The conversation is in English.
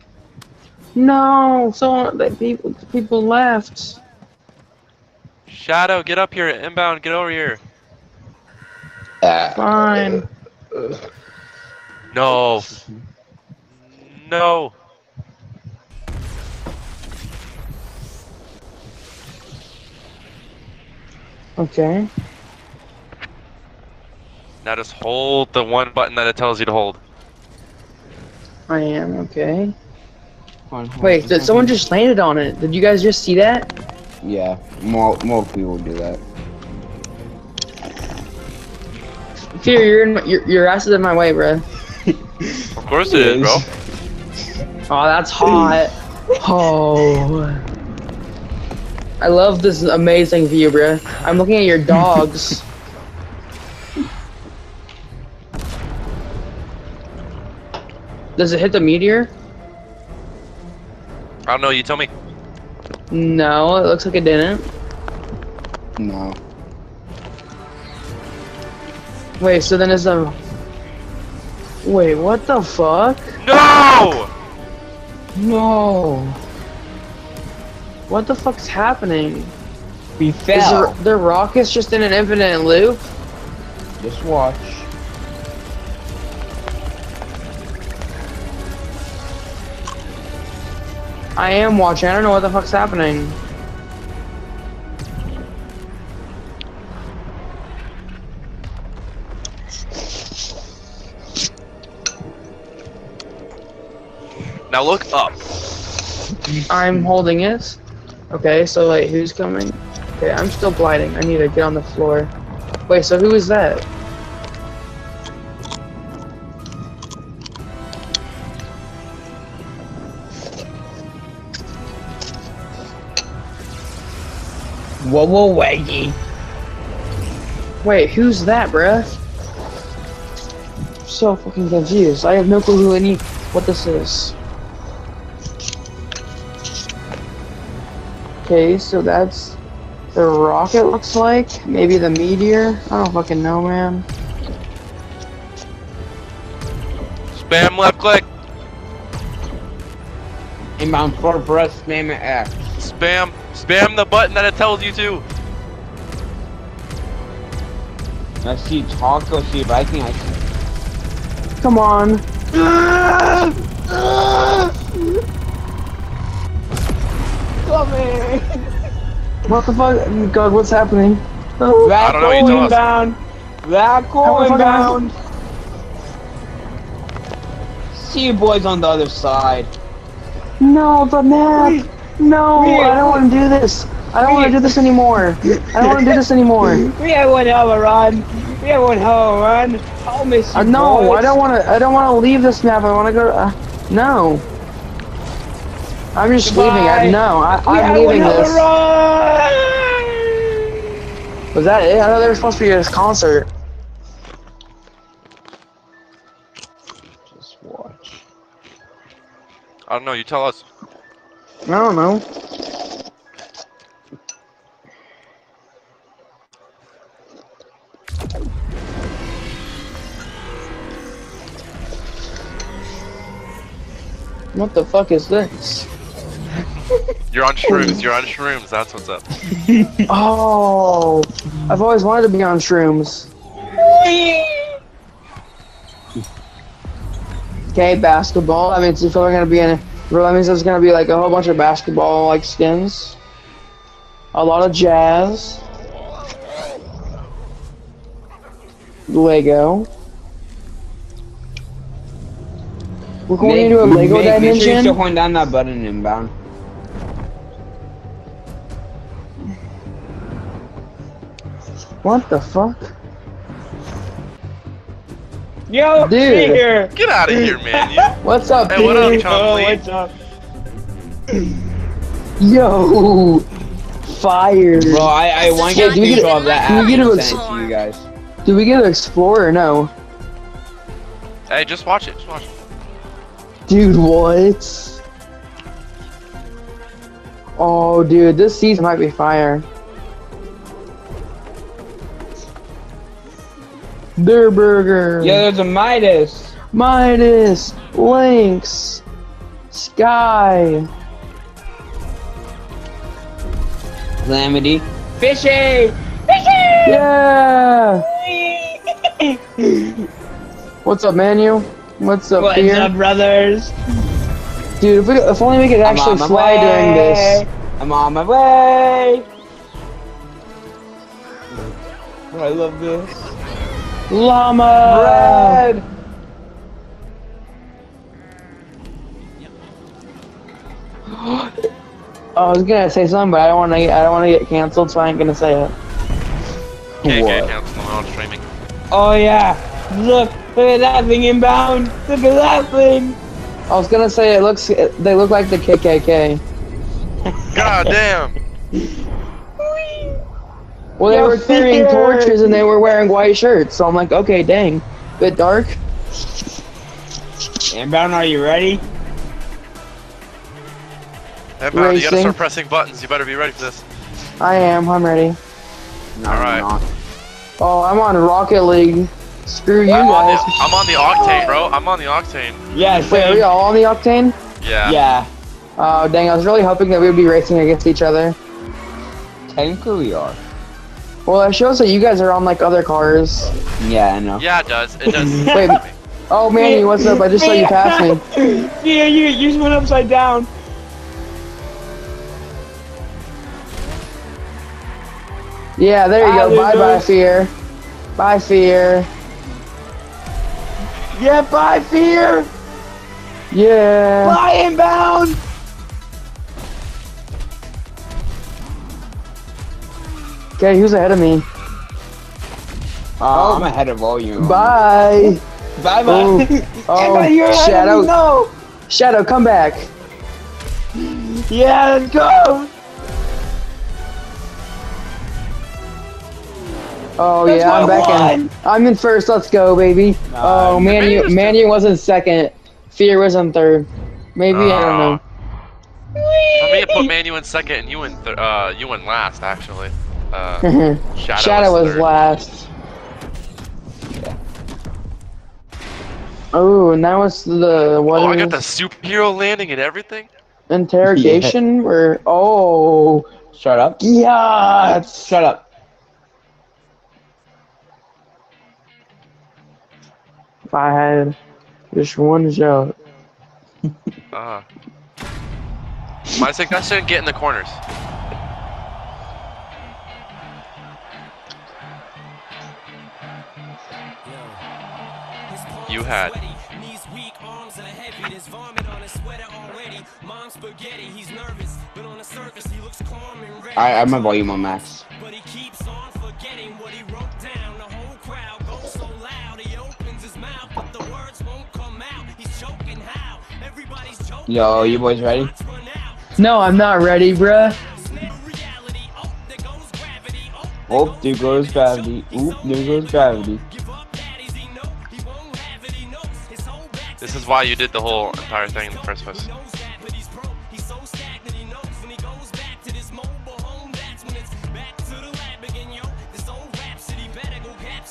No, so the people people left. Shadow, get up here. Inbound, get over here. Ah. Fine. No. No. Okay. Now just hold the one button that it tells you to hold. I am okay. Hold on, hold Wait, on. did someone just landed on it? Did you guys just see that? Yeah, more more people do that. Fear, you're in my, your your ass is in my way, bro. Of course it is, bro. Oh, that's hot. Oh. I love this amazing view, bro. I'm looking at your dogs. Does it hit the meteor? I don't know. You tell me. No, it looks like it didn't. No. Wait, so then is the. Wait, what the fuck? No! No. What the fuck's happening? We Is fell. the, the rocket's just in an infinite loop? Just watch. I am watching. I don't know what the fuck's happening. Now look up. I'm holding it. Okay, so wait, who's coming? Okay, I'm still gliding. I need to get on the floor. Wait, so who is that? Whoa, whoa, waggy. Wait, who's that, bruh? So fucking confused. I have no clue who any what this is. Okay, so that's the rocket looks like. Maybe the meteor. I don't fucking know, man. Spam left click. Inbound for breast, spam it X. Spam. Spam the button that it tells you to. Let's see, talk, let's see if I can actually. Come on. What the fuck? God, what's happening? Oh, I don't know, you tell us. inbound. Raccoon How inbound. See you boys on the other side. no, the map. No, we- I don't want to do this. I don't want to do this anymore. I don't want to do this anymore. We have one hell of a run. We have one hell of a run. I'll miss you Uh, no, boys. I don't want to. I don't want to leave this map. I want to go. Uh, no. I'm just Goodbye. leaving. I, no, I, We I'm have leaving one this. run. Was that it? I thought there was supposed to be this concert. Just watch. I don't know. You tell us. I don't know. What the fuck is this? You're on shrooms. You're on shrooms. That's what's up. Oh, I've always wanted to be on shrooms. Okay, basketball. I mean, it's probably gonna be in. Well, that means there's gonna be like a whole bunch of basketball like skins. A lot of jazz. Lego. We're going Make- into a Lego make, Make sure you're still holding down that button inbound. what the fuck? Yo, Dude. see here. Get out of here, man. You. What's up, Hey, what up, dude? Chum Oh, what's up? Yo, fire. Bro, I, I want to Yeah, get do we get- control of that do we app get and to send to you guys. Do we get to explore or no? Hey, just watch it. Just watch it. Dude, what? Oh, dude, this season might be fire. Durrr Burger. Yeah, there's a Midas. Midas, Lynx, Skye. Calamity. Fishy! Fishy. Yeah. What's up, Manu? What's up, What's here? up, brothers? Dude, if, we, if only we could I'm actually on my fly during this. way. I'm on my way. Oh, I love this. Llama! Bread. I was gonna say something, but I don't want to. I don't want to get canceled, so I ain't gonna say it. Can't get What? canceled on streaming. Oh yeah. Look, look at that thing inbound. Look at that thing. I was gonna say it looks. They look like the KKK. God damn. Well, they Yo, were carrying fear. torches and they were wearing white shirts, so I'm like, okay, dang, bit dark. Inbound, are you ready? Inbound, you gotta start pressing buttons. You better be ready for this. I am. I'm ready. No, Alright. I'm. Oh, I'm on Rocket League. Screw you I'm on, the, guys. I'm on the octane, bro. I'm on the octane. Yeah, Wait, are we all on the Octane? Yeah. Yeah. Oh, dang, I was really hoping that we would be racing against each other. Technically we are. Well, it shows that you guys are on like other cars. Yeah, I know. Yeah, it does. It does. Wait. Oh, Manny, what's up? I just saw you pass me. Yeah, you you just went upside down. Yeah, there you go. Bye, Bye bye, losers. fear. Bye, fear. Yeah, bye, fear. Yeah. Bye, inbound. Okay, who's ahead of me? Oh, I'm ahead of all you. Bye. Bye, bye. oh, you're ahead Shadow. Of me. No. Shadow, come back. Yeah, let's go. Oh That's yeah, I'm back won. in. I'm in first. Let's go, baby. Nah, oh, Manny Manu, was Manu was in second. Fear was in third. Maybe I don't know. For me, it put Manu in second and you in th- uh you in last actually. Uh, Shadow, Shadow was third. last. Oh, and that was the what? Oh, I got the superhero landing and everything. interrogation. Where? Oh, Shut up. yeah. Shut up. If I had just one shot. Uh. My suggestion: get in the corners. And ready. I I have my volume on max. But he keeps on forgetting what he wrote down. The whole crowd goes so loud, he opens his mouth, but the words won't come out. He's choking how? Everybody's choking. Yo, you boys ready? Shots run out. No, I'm not ready, bruh. Snare reality. Oh, there goes gravity. Oh, Oh, there goes gravity. Oop, there goes gravity. This is why you did the whole entire thing in the first place.